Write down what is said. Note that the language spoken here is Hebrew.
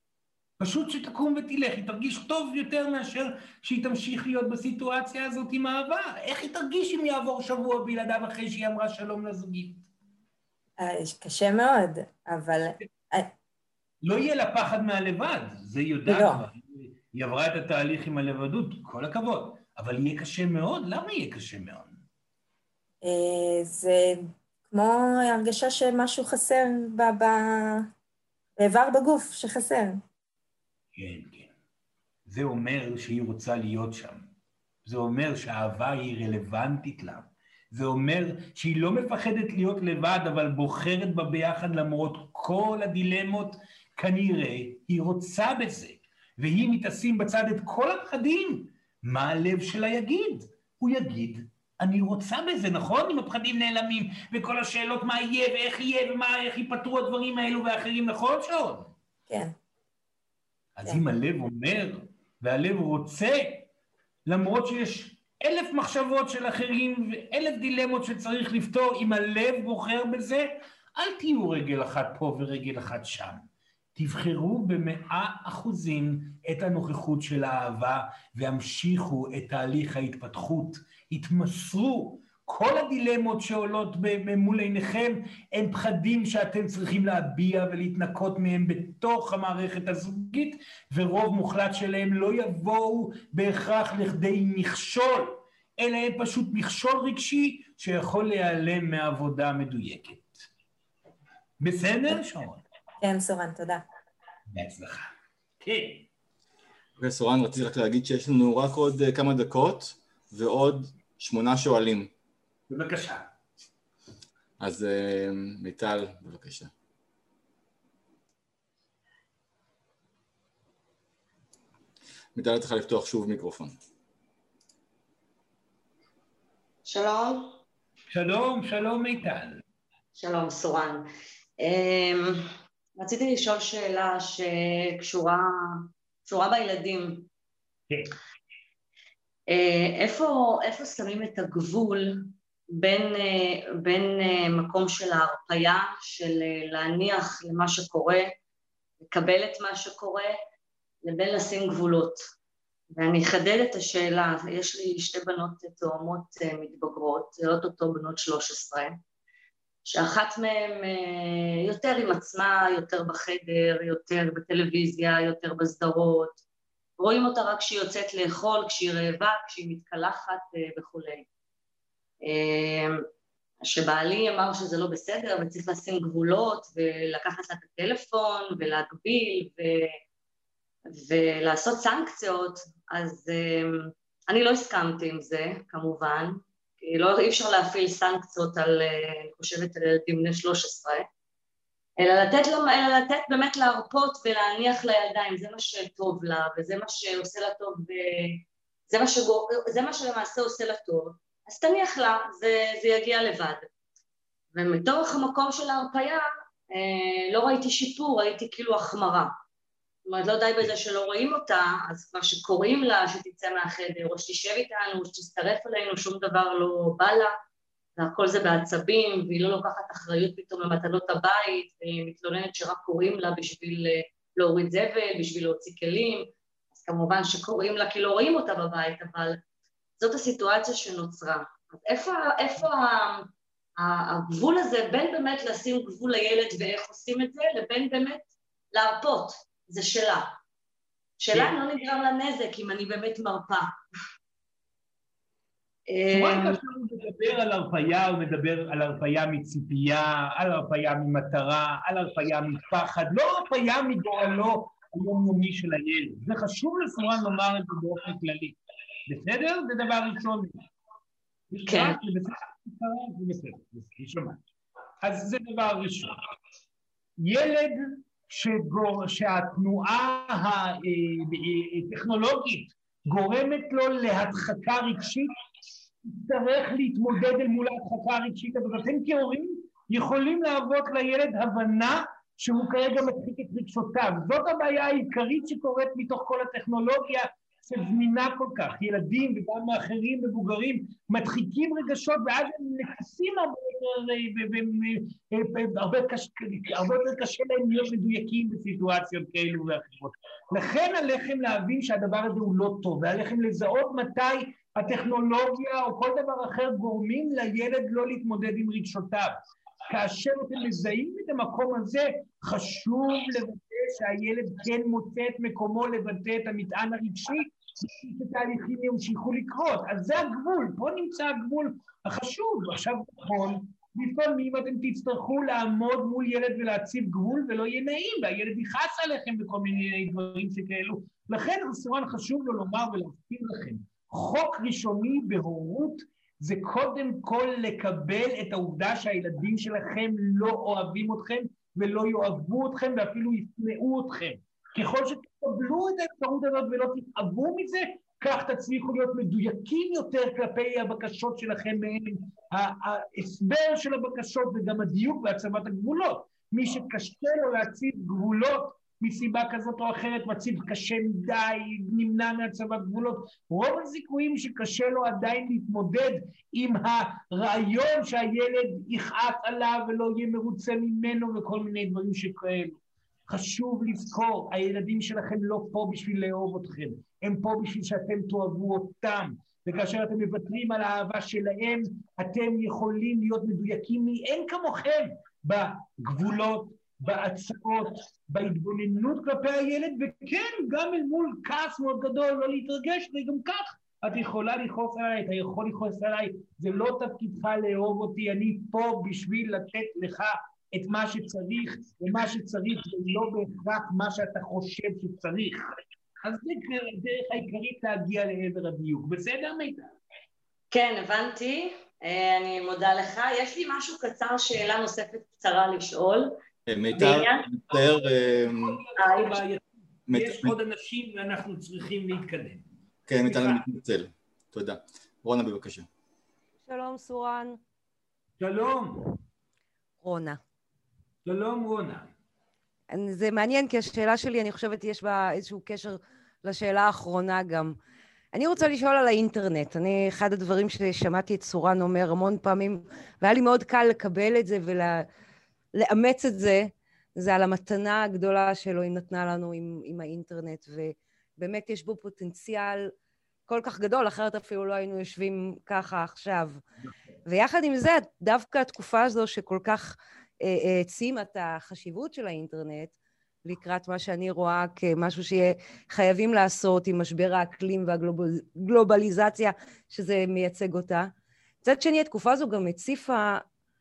פשוט שתקום ותלך, היא תרגיש טוב יותר מאשר שהיא תמשיך להיות בסיטואציה הזאת עם אהבה. איך היא תרגיש אם יעבור שבוע בלעדיו אחרי שהיא אמרה שלום לזוגיות? אה, קשה מאוד, אבל... לא יהיה לה פחד מהלבד, זה היא יודעת לא. כבר. היא עברה את התהליך עם הלבדות, כל הכבוד. אבל יהיה קשה מאוד, למה יהיה קשה מאוד? אה, זה כמו הרגשה שמשהו חסר באיבר בגוף שחסר. כן, כן. זה אומר שהיא רוצה להיות שם. זה אומר שהאהבה היא רלוונטית לה. זה אומר שהיא לא מפחדת להיות לבד, אבל בוחרת בה ביחד למרות כל הדילמות. כנראה היא רוצה בזה, והיא מתשים בצד את כל הפחדים. מה הלב שלה יגיד? הוא יגיד, אני רוצה בזה, נכון? אם הפחדים נעלמים, וכל השאלות מה יהיה ואיך יהיה ומה, איך ייפתרו הדברים האלו ואחרים, נכון, שרון? כן. אז אם הלב אומר, והלב רוצה, למרות שיש אלף מחשבות של אחרים ואלף דילמות שצריך לפתור, אם הלב בוחר בזה, אל תהיו רגל אחת פה ורגל אחת שם. תבחרו במאה אחוזים את הנוכחות של האהבה והמשיכו את תהליך ההתפתחות. התמסרו כל הדילמות שעולות מול עיניכם הם פחדים שאתם צריכים להביע ולהתנקות מהם בתוך המערכת הזוגית, ורוב מוחלט שלהם לא יבואו בהכרח לכדי מכשול, אלא הם פשוט מכשול רגשי שיכול להיעלם מעבודה מדויקת. בסדר, שרון? כן, סורן, תודה. בהצלחה. כן. וסורן, רציתי רק להגיד שיש לנו רק עוד אה, כמה דקות ועוד שמונה שואלים. בבקשה. אז אה, מיטל, בבקשה. מיטל, צריכה לפתוח שוב מיקרופון. שלום. שלום, שלום מיטל. שלום, סורן. אמ, רציתי לשאול שאלה שקשורה בילדים. כן. אה, איפה, איפה שמים את הגבול בין, אה, בין אה, מקום של ההרפייה, של להניח למה שקורה, לקבל את מה שקורה, לבין לשים גבולות. ואני אחדד את השאלה, יש לי שתי בנות תאומות מתבגרות, זה אוטוטו בנות 13, שאחת מהן יותר עם עצמה, יותר בחדר, יותר בטלוויזיה, יותר בסדרות, רואים אותה רק כשהיא יוצאת לאכול, כשהיא רעבה, כשהיא מתקלחת אה, וכולי. אה, שבעלי אמר שזה לא בסדר וצריך לשים גבולות ולקחת לה את הטלפון ולהגביל ו... ולעשות סנקציות, אז אה, אני לא הסכמתי עם זה, כמובן, כי לא, אי אפשר להפעיל סנקציות על, אני חושבת, על ילדים בני 13, אלא לתת, אלא לתת באמת להרפות ולהניח לידיים, זה מה שטוב לה וזה מה שעושה לה טוב, זה מה, שגור, זה מה שלמעשה עושה לה טוב, אז תניח לה, זה, זה יגיע לבד. ומתוך המקום של ההרפייה אה, לא ראיתי שיפור, ראיתי כאילו החמרה. אומרת, לא די בזה שלא רואים אותה, אז כבר שקוראים לה שתצא מהחדר, או שתשב איתנו, או שתצטרף אלינו, שום דבר לא בא לה. והכל זה בעצבים, והיא לא לוקחת אחריות פתאום למתנות הבית, והיא מתלוננת שרק קוראים לה בשביל אה, להוריד זבל, בשביל להוציא כלים, אז כמובן שקוראים לה כי לא רואים אותה בבית, אבל זאת הסיטואציה שנוצרה. אז איפה, איפה הגבול הזה בין באמת לשים גבול לילד ואיך עושים את זה, לבין באמת להרפות, זה שלה. שאלה אם לא נגרם לה נזק אם אני באמת מרפה. הוא מדבר על הרפייה, הוא מדבר על הרפייה מציפייה, על הרפייה ממטרה, על הרפייה מפחד, לא הרפייה מגורלו היומיומי של הילד. זה חשוב לסורן לומר את זה באופן כללי. בסדר? זה דבר ראשון. כן. אז זה דבר ראשון. ילד שגור, שהתנועה הטכנולוגית גורמת לו להדחקה רגשית, יצטרך להתמודד אל מול ההדחקה הרגשית הזאת. אתם כהורים יכולים להוות לילד הבנה שהוא כרגע מדחיק את רגשותיו. זאת הבעיה העיקרית שקורית מתוך כל הטכנולוגיה שזמינה כל כך. ילדים וגם אחרים מבוגרים מדחיקים רגשות ואז הם נכנסים הרבה יותר קשה להם להיות מדויקים בסיטואציות כאלו ואחרות. לכן עליכם להבין שהדבר הזה הוא לא טוב, ועליכם לזהות מתי הטכנולוגיה או כל דבר אחר גורמים לילד לא להתמודד עם רגשותיו. כאשר אתם מזהים את המקום הזה, חשוב לוודא שהילד כן מוצא את מקומו לבטא את המטען הרגשי, שתהליכים ימשיכו לקרות. אז זה הגבול, פה נמצא הגבול החשוב. עכשיו נכון, לפעמים אתם תצטרכו לעמוד מול ילד ולהציב גבול ולא יהיה נעים, והילד יכעס עליכם בכל מיני דברים שכאלו. לכן סורן חשוב לו לומר ולהזכיר לכם, חוק ראשוני בהורות זה קודם כל לקבל את העובדה שהילדים שלכם לא אוהבים אתכם ולא יאהבו אתכם ואפילו ישנאו אתכם. ככל שתקבלו את האפשרות הזאת ולא תתאהבו מזה, כך תצליחו להיות מדויקים יותר כלפי הבקשות שלכם מהם. ההסבר של הבקשות וגם הדיוק והצבת הגבולות. מי שקשה לו להציב גבולות מסיבה כזאת או אחרת, מציב קשה מדי, נמנע מהצבת גבולות. רוב הסיכויים שקשה לו עדיין להתמודד עם הרעיון שהילד יכעס עליו ולא יהיה מרוצה ממנו וכל מיני דברים שכאלו. חשוב לזכור, הילדים שלכם לא פה בשביל לאהוב אתכם, הם פה בשביל שאתם תאהבו אותם. וכאשר אתם מוותרים על האהבה שלהם, אתם יכולים להיות מדויקים מאין כמוכם בגבולות, בהצעות, בהתבוננות כלפי הילד, וכן, גם אל מול כעס מאוד גדול, לא להתרגש, וגם כך את יכולה לכעוס עליי, אתה יכול לכעוס עליי, זה לא תפקידך לאהוב אותי, אני פה בשביל לתת לך את מה שצריך, ומה שצריך זה לא בהכרח מה שאתה חושב שצריך. אז זה הדרך העיקרית להגיע לעבר הדיוק. בסדר, מיטל? כן, הבנתי. אה, אני מודה לך. יש לי משהו קצר, שאלה נוספת קצרה לשאול. אה, מיטל, מצטער... אה, יש עוד אנשים ואנחנו צריכים להתקדם. כן, מיטל, אני מתנצל. תודה. רונה, בבקשה. שלום, סורן. שלום. רונה. שלום, רונה. זה מעניין, כי השאלה שלי, אני חושבת, יש בה איזשהו קשר לשאלה האחרונה גם. אני רוצה לשאול על האינטרנט. אני, אחד הדברים ששמעתי את סורן אומר המון פעמים, והיה לי מאוד קל לקבל את זה ולאמץ את זה, זה על המתנה הגדולה שאלוהים נתנה לנו עם, עם האינטרנט, ובאמת יש בו פוטנציאל כל כך גדול, אחרת אפילו לא היינו יושבים ככה עכשיו. ויחד עם זה, דווקא התקופה הזו שכל כך העצימה את החשיבות של האינטרנט, לקראת מה שאני רואה כמשהו שיהיה חייבים לעשות עם משבר האקלים והגלובליזציה שזה מייצג אותה. מצד שני, התקופה הזו גם הציפה